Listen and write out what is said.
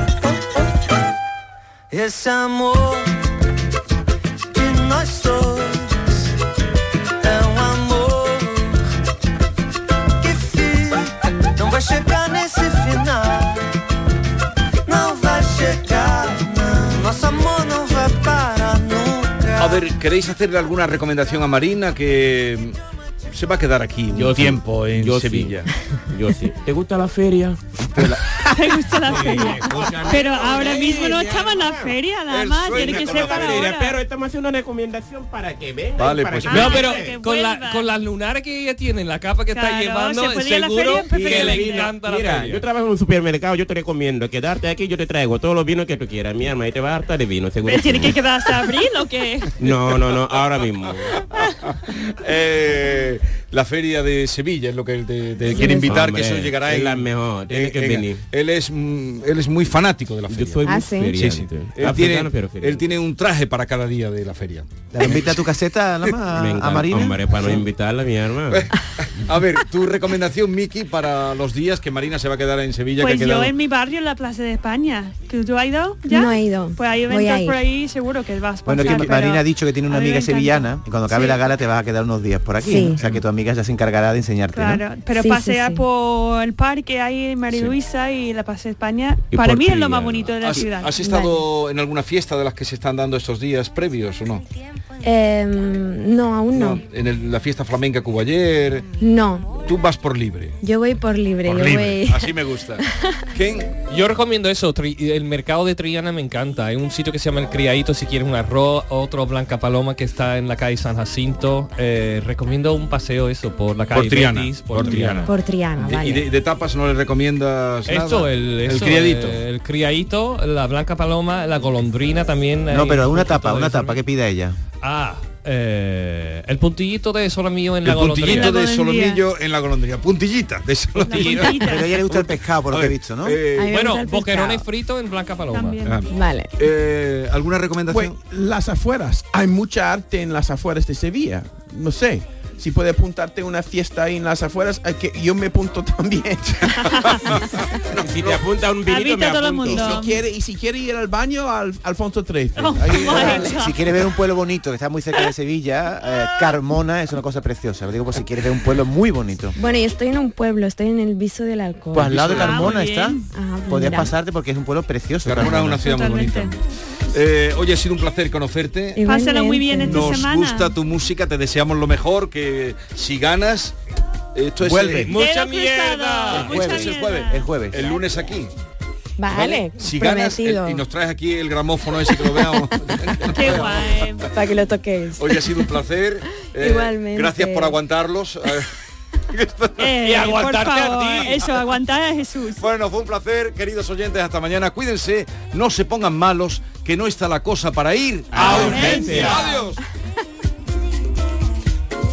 Esse amor de nós dois é um amor que fica. Não vai chegar nesse final. Não vai chegar, não. Nosso amor não vai parar nunca. A ver, ¿queréis hacerle alguna recomendación a Marina que mm, se va a quedar aquí un Yo sí. tiempo en Yo sí. Sevilla? Yo sí. ¿Te gusta la feria? Te gusta la feria. Pero ahora mismo no estaba en la feria, nada más, tiene que ser para ahora. Pero estamos haciendo una recomendación para que venga. Vale, para pues que no, venga. Ah, pero con, la, con las lunares que ella tiene, la capa que está Claro, llevando, se puede ir a la pues, seguro feria que le perfectamente. encanta la Mira, feria. yo trabajo en un supermercado, yo te recomiendo quedarte aquí, yo te traigo todos los vinos que tú quieras, mi alma, y te va harta de vino, seguro. Pero tiene que quedarse a abril o qué? No, no, no, ahora mismo. Eh, la feria de Sevilla es lo que te, te Eh, quiere invitar, que eso llegará es en la mejor, tienes que en- venir. Es él es mm, él es muy fanático de la feria. soy muy Ah, sí. Sí, sí. feriante. Él, Africano, tiene, pero feriante. él tiene un traje para cada día de la feria. La invita a tu caseta, nada más, Me a, encanta, a Marina. Hombre, para no invitarla, mi hermano. A ver, tu recomendación, Miki, para los días que Marina se va a quedar en Sevilla. Pues que ha quedado- yo en mi barrio, en la Plaza de España. ¿Tú, tú has ido ya? No he ido. Pues hay Voy eventos a ir. por ahí, seguro que vas a Bueno, que pasar, pero- Marina ha dicho que tiene una a mí me amiga encanta. sevillana y cuando acabe la gala te vas a quedar unos días por aquí. Sí. O sea que tu amiga ya se encargará de enseñarte. ¿no? Claro, pero Sí, sí, pasea sí. por el parque, hay María Sí. Luisa y la Plaza de España. Y Para por mí es lo Triana. más bonito de la ¿Has, ciudad. ¿Has estado en alguna fiesta de las que se están dando estos días previos o no? Em, no, aún no. En el- la fiesta flamenca que hubo ayer. No, Tú vas por libre. yo voy por libre. yo voy... Así me gusta. Yo recomiendo eso, Tri- el mercado de Triana me encanta. Hay un sitio que se llama El Criadito si quieres un arroz, otro Blanca Paloma que está en la calle San Jacinto. Eh, recomiendo un paseo eso por la calle Por Triana, Betis, por Triana. Por Triana, Y- Ah, vale. ¿Y de, de tapas no le recomiendas nada? Esto, el, eso, criadito. eh, el criadito, la blanca paloma, la golondrina también. No, hay pero un una poquito tapa, de una eso. tapa que pida ella. Ah, eh, el puntillito de solo mío en la el golondrina. puntillito de solomillo en la golondrina. Puntillita de solomillo. Pero a ella le gusta el pescado, por lo que he visto, ¿no? Eh, bueno, boquerones fritos en blanca paloma. Ah. Vale. Eh, ¿Alguna recomendación? Pues, las afueras. Hay mucha arte en las afueras de Sevilla. No sé. Si puede apuntarte una fiesta ahí en las afueras, hay que yo me apunto también. si te apunta un vinito, me apunto. Oh. Y si quiere, y si quiere ir al baño, al, Alfonso XIII. Si quieres ver un pueblo bonito que está muy cerca de Sevilla, eh, Carmona es una cosa preciosa. Lo digo por si quieres ver un pueblo muy bonito. Bueno, yo estoy en un pueblo, estoy en el viso del alcohol. Pues al lado de Ah, Carmona está. Ajá, pues Podrías mira. pasarte porque es un pueblo precioso. Carmona es una ciudad muy bonita. Eh, oye, ha sido un placer conocerte. Pásalo muy bien esta Nos semana. gusta tu música, te deseamos lo mejor, que si ganas, esto es Vuelve. el- Mucha Dedo mierda, cruzado, mucha esto es el jueves. El jueves. El lunes aquí. Vale, Si ganas prometido. el- y nos traes aquí el gramófono ese que lo veamos. Qué guay. Para que lo toquéis. Pues. Hoy ha sido un placer. Eh, Igualmente. Gracias por aguantarlos. Eh, por favor, Eso, aguantar a Jesús. Bueno, fue un placer, queridos oyentes, hasta mañana. Cuídense, no se pongan malos, que no está la cosa para ir a urgencia. Adiós.